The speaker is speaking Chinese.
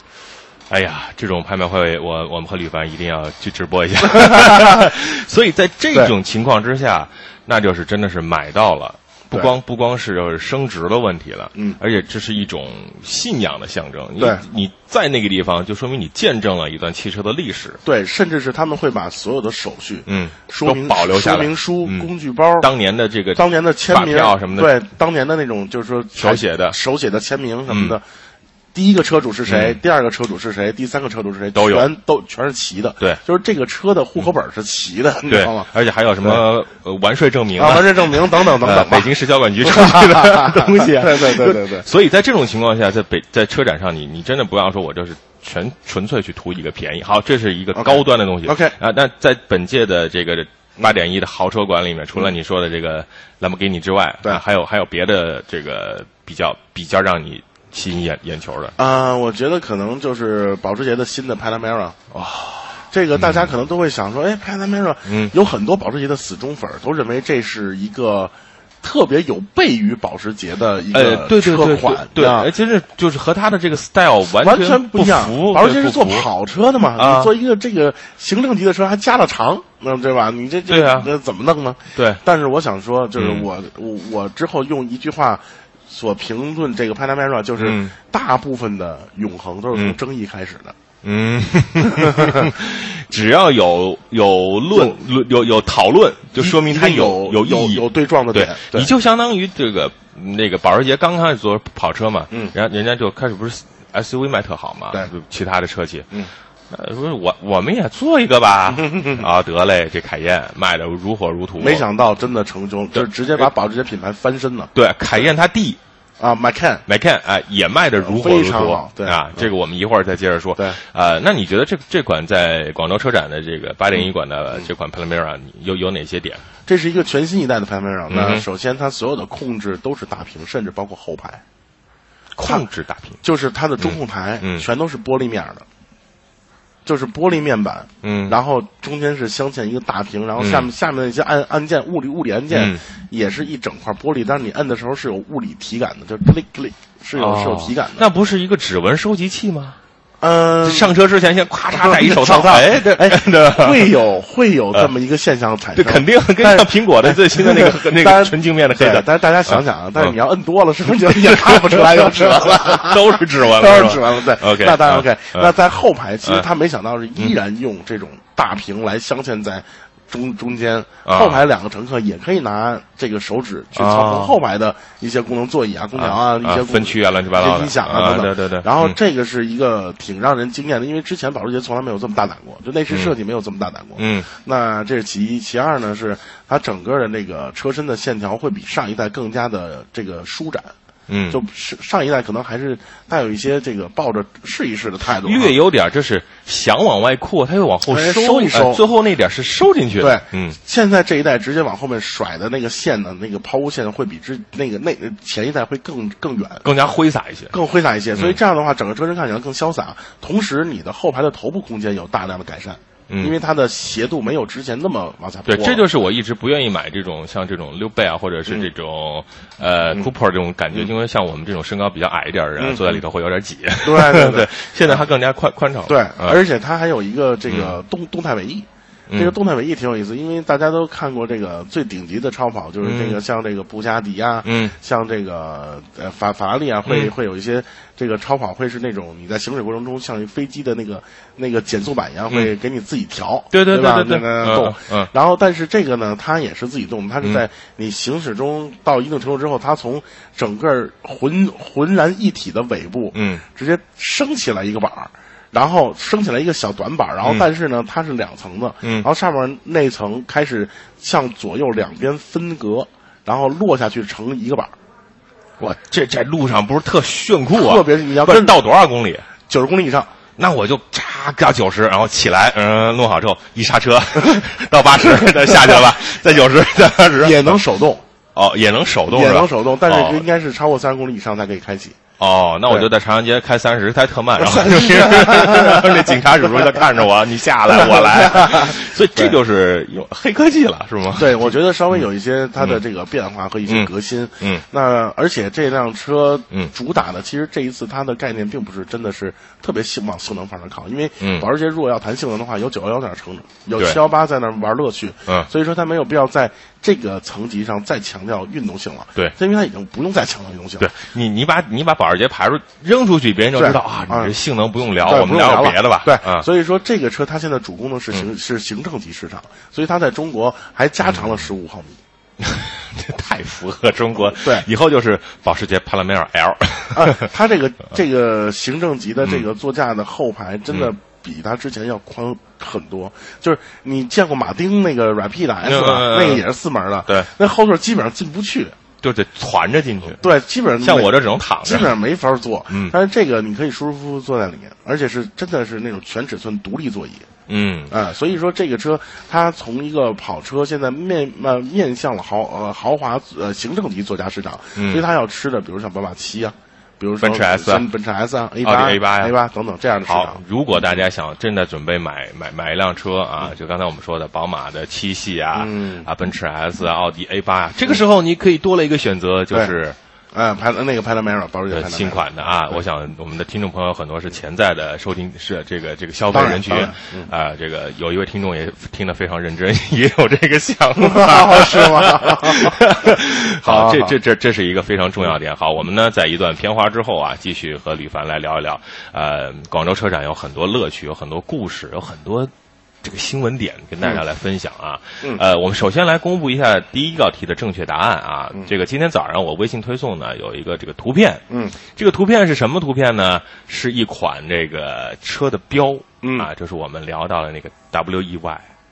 哎呀，这种拍卖会，我我们和吕凡一定要去直播一下。 所以在这种情况之下，那就是真的是买到了，不对光不光是升值的问题了，嗯而且这是一种信仰的象征。你对你在那个地方，就说明你见证了一段汽车的历史。对，甚至是他们会把所有的手续、嗯，说都明保留下来说明书、嗯工具包、当年的这个当年的签名发票什么的对，当年的那种就是说手写的手写的签名什么的。第一个车主是谁？嗯第二个车主是谁？第三个车主是谁？都有全都全是齐的。对就是这个车的户口本是齐的，你知对道吗，？而且还有什么呃完税证明啊，完事证明啊等等等呃等吧 北。京市交管 局出 具的东西啊，对对对对对所以在这种情况下，在北在车展上，你你真的不要说我就是全纯粹去图一个便宜。好，这是一个 OK 高端的东西。 OK 啊，那在本届的这个八点一的豪车馆里面，除了你说的这个兰博基尼之外，嗯对啊还有还有别的这个比较比较让你吸引眼眼球的。啊、我觉得可能就是保时捷的新的 Panamera 哦，这个大家可能都会想说，哎，Panamera，嗯有很多保时捷的死忠粉儿都认为这是一个特别有悖于保时捷的一呃，个对对车对款，对，啊而且是就是和他的这个 style 完完全全不一样符。保时对捷是不做符跑车的嘛，啊你做一个这个行政级的车还加了长，那对吧？你这这对啊那怎么弄呢？对但是我想说，就是嗯我、我我之后用一句话所评论这个 Panamera，就是、嗯大部分的永恒都是嗯从争议开始的。嗯， 只要有有论论有有讨论，就说明它一定有有有意义。对撞的对点，，你就相当于这个嗯那个保时捷刚开始做跑车嘛，嗯然后人家就开始不是 SUV 卖特好嘛，对就其他的车企，嗯呃，说我我们也做一个 吧，啊，得嘞，这凯宴卖的如火如荼，没想到真的成功，对就是直接把保时捷品牌翻身了对凯宴他弟啊！Macan，买 c a n 哎也卖的如火如非常荼好，对啊嗯，这个我们一会儿再接着说。对呃，那你觉得这这款在广州车展的这个八嗯点一馆的这款 Panamera 你有有哪些点？这是一个全新一代的 Panamera、嗯那哼首先，它所有的控制都是大屏，甚至包括后排，控制大屏，就是它的中控台嗯嗯全都是玻璃面儿的，就是玻璃面板。嗯，然后中间是镶嵌一个大屏，然后下面、下面那些按按键物理物理按键、嗯也是一整块玻璃，但是你按的时候是有物理体感的，就是 click click 是有、哦是有体感的。那不是一个指纹收集器吗？嗯，上车之前先咔嚓戴一 手套，手套哎，对，哎对，会有会有这么一个现象产这生，肯定跟像苹果的最新的那 个那当个然纯镜面的黑对的，但是大家想想啊，但是嗯你要摁多了，是不是就也看不出来有指纹 了？都是指纹，当然是吧指纹了，对 OK，那当嗯然 OK、嗯那在后排，其实嗯他没想到是依然用这种大屏来镶嵌在中中间，啊后排两个乘客也可以拿这个手指去操啊控后排的一些功能座椅啊、空调啊、一些功分区啊，乱七八糟一的些音响啊，等等。对对对，然后嗯这个是一个挺让人惊艳的，因为之前保时捷从来没有这么大胆过，就内饰设计没有这么大胆过。嗯那这是其一，其二呢是它整个的那个车身的线条会比上一代更加的这个舒展，嗯，就是上一代可能还是带有一些这个抱着试一试的态度啊，略有点就是想往外扩，它又往后哎收收一收呃最后那点是收进去的对。，嗯，现在这一代直接往后面甩的那个线呢，那个抛物线会比之那个那前一代会更更远。更加挥洒一些。更挥洒一嗯些，所以这样的话，整个车身看起来更潇洒。同时，你的后排的头部空间有大量的改善，嗯因为它的斜度没有之前那么往下对，拨这了就是我一直不愿意买这种像这种溜背啊，或者是这种、呃 Cooper 这种感觉，因为像我们这种身高比较矮一点的人啊，嗯坐在里头会有点挤。对对对哎对，现在它更加宽宽敞了。对，嗯而且它还有一个这个动、动态尾翼。这个动态尾翼挺有意思，因为大家都看过这个最顶级的超跑，就是这个像这个布加迪啊，嗯像这个呃法法拉利啊，会、嗯会有一些这个超跑会是那种你在行驶过程中像一飞机的那个那个减速板一样，会给你自己调，嗯对对对吧对对对那个动。嗯嗯然后但是这个呢，它也是自己动，它是在你行驶中到一定程度之后，它从整个浑浑然一体的尾部，嗯，直接升起来一个板儿，然后升起来一个小短板儿，然后嗯但是呢，它是两层的，嗯然后上面那层开始向左右两边分隔，然后落下去成一个板儿，哇，这这路上不是特炫酷啊？特别是你要不是跟到多少公里？啊九十公里以上，那我就嚓嘎九十，然后起来，嗯、弄好之后一刹车， 到八十再下去了 吧，再九十再八十，也能手动，哦也能手动也是吧能手动，但哦是应该是超过三十公里以上才可以开启。哦，那我就在长安街开三十，开特慢，然后然 后那警察叔叔就看着我，你下来，我来，所以这就是有黑科技了，是 吗？对，我觉得稍微有一些它的这个变化和一些革新。嗯嗯那而且这辆车，嗯主打的其实这一次它的概念并不是真的是特别性往性能方面靠，因为嗯保时捷如果要谈性能的话，有911在那儿撑着，有对718在那儿玩乐趣，嗯所以说它没有必要在这个层级上再强调运动性了。对因为它已经不用再强调运动性了。对你，你把你把保时捷排出扔出去，别人就知道对啊，你嗯这性能不用聊，对哦我们不用聊聊点别的吧。嗯对，啊，所以说这个车它现在主攻的是行、是行政级市场，所以它在中国还加长嗯了十五毫米。这 太符合中国。对以后就是保时捷帕拉梅尔 L。啊，它这个这个行政级的这个座驾的后排真嗯的比它之前要宽很多。就是你见过马丁那个 Rapid S 吧？嗯嗯嗯那个也是四门的，对，那后座基本上进不去，就得攒着进去，对，基本嗯上像没我这只能躺基着本。上没法坐。嗯但是这个你可以舒舒服服坐在里面，而且是真的是那种全尺寸独立座椅。嗯，啊、所以说这个车它从一个跑车，现在面呃面向了豪呃豪华呃行政级座驾市场，嗯所以它要吃的，比如像宝马七啊，比如说奔驰 S 啊像奔驰 S 啊，A 奥八、迪 A8 呀 A 八等等这样的市好场。，如果大家想真的准备买买买一辆车啊，就刚才我们说的宝马的七系啊，嗯啊奔驰 S 啊，奥迪 A 八啊，这个时候你可以多了一个选择，就是哎、嗯，那个 Panamera 保时捷呃 Panamera 新，款的啊。我想我们的听众朋友很多是潜在的收听是这个这个消费当然人群当然啊、这个有一位听众也听得非常认真，也有这个想 法，哦是吗？ 好，好这好这这这是一个非常重要的点。好，我们呢在一段片花之后啊，继续和吕凡来聊一聊。呃，广州车展有很多乐趣，有很多故事，有很多这个新闻点跟大家来分享啊。嗯呃，我们首先来公布一下第一道题的正确答案啊。这个今天早上我微信推送呢有一个这个图片，嗯，这个图片是什么图片呢？是一款这个车的标，嗯啊，就是我们聊到的那个 WEY。